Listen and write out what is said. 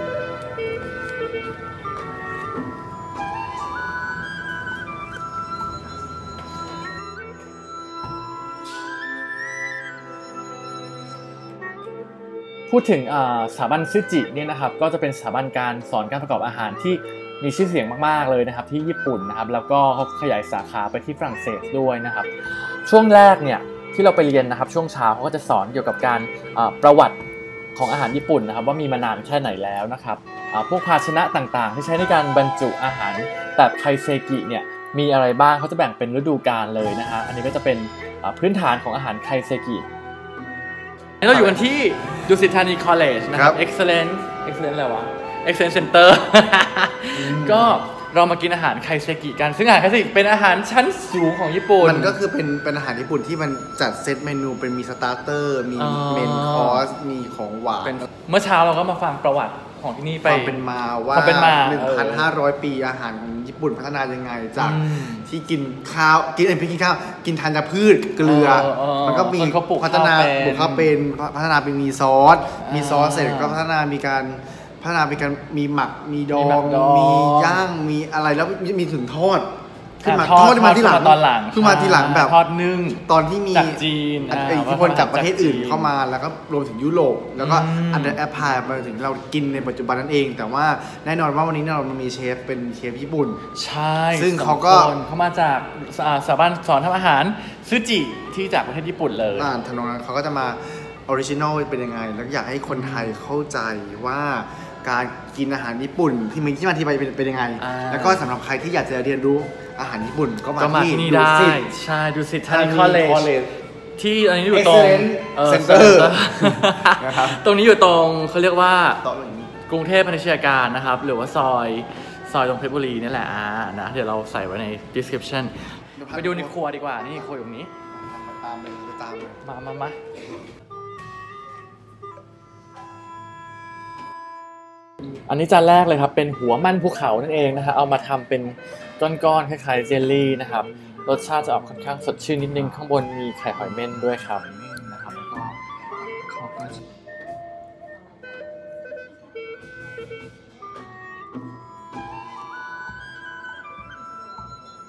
พูดถึงสถาบันซึจิเนี่ยนะครับก็จะเป็นสถาบันการสอนการประกอบอาหารที่มีชื่อเสียงมากๆเลยนะครับที่ญี่ปุ่นนะครับแล้วก็เขาขยายสาขาไปที่ฝรั่งเศสด้วยนะครับช่วงแรกเนี่ยที่เราไปเรียนนะครับช่วงเช้าเขาก็จะสอนเกี่ยวกับการประวัติของอาหารญี่ปุ่นนะครับว่ามีมานานแค่ไหนแล้วนะครับพวกภาชนะต่างๆ ที่ใช้ในการบรรจุอาหารแบบไคเซกิเนี่ยมีอะไรบ้างเขาจะแบ่งเป็นฤดูกาลเลยนะฮะอันนี้ก็จะเป็นพื้นฐานของอาหารไคเซกิเราอยู่กันที่ ดุสิตธานีคอลเลจนะคครัรับบ Excellent Excellent อะไรวะ Excellent Center ก็เรามากินอาหารไคเซกิกัน ซึ่งอาหารไคเซกิเป็นอาหารชั้นสูงของญี่ปุ่น มันก็คือเป็นเป็นอาหารญี่ปุ่นที่มันจัดเซตเมนูเป็นมีสตาร์เตอร์ มีอ๋อเมนคอร์ส มีของหวานเป็นเมื่อเช้าเราก็มาฟังประวัติ ของที่นี่คไปวามเป็นมาว่าความเป็นมา1,500 ปีอาหารของญี่ปุ่นพัฒนายังไง จากอืมที่กินข้าวกินเอ้ยไม่กินข้าวกินธัญพืชเกลือเออเออมันก็มีจนเขาปลูกพัฒนาข้าวเป็นปลูกข้าวเป็นพัฒนาเป็นมีซอสมีซอสเสร็จอ่าก็พัฒนามีการพัฒนาเป็นการมีหมักมีดอมีหมังกดองมีย่างมีอะไรแล้วมีมีถึงทอด ขึ้นมาอะทอดทอดมาที่หลังตอนหลังขึ้นมาทีหลังแบบทอดนึ่งตอนที่มีจากจีนอันอ่าอิทธิพลจากประเทศอื่นจากจีนเข้ามาแล้วก็รวมถึงยุโรปแล้วก็อืมอันเดอร์แอปพลายมาถึงเรากินในปัจจุบันนั่นเอง แต่ว่าแน่นอนว่าวันนี้เรามีเชฟเป็นเชฟญี่ปุ่น ใช่ ซึ่งสอเขาก็คนเขามาจากอ่าสถาบันสอนทำอาหารซึจิที่จากประเทศญี่ปุ่นเลยอ่าทางนั้นเขาก็จะมาออริจินอลเป็นยังไง แล้วอยากให้คนไทยเข้าใจว่า การกินอาหารญี่ปุ่นที่มีที่มาที่ไปเป็นเป็นยังไง อ่า แล้วก็สำหรับใครที่อยากจะเรียนรู้อาหารญี่ปุ่นก็มาก็มาที่ที่นี่ดูได้สิใช่ดูสิทธานีคอลเลจ College ที่อันนี้อยู่ตรง Excellent เอ่อ Center Center นะครับ ตรงนี้อยู่ตรงเขาเรียกว่าต่ออย่างนี้ กรุงเทพพนิชยาการนะครับ หรือว่าซอยซอยตรงเพชรบุรีนี่แหละอ่านะเดี๋ยวเราใส่ไว้ใน description ไปดูในครัวดีกว่า นี่ครัวอยู่ตรงนี้ ตามเลยไปตามเลย มามามา อันนี้จานแรกเลยครับเป็นหัวมันภูเขานั่นเองนะครับเอามาทำเป็นก้อนๆคล้ายๆเจลลี่นะครับรสชาติจะออกค่อนข้างสดชื่นนิดนึงข้างบนมีไข่หอยเม่นด้วยครับนะครับแล้วก็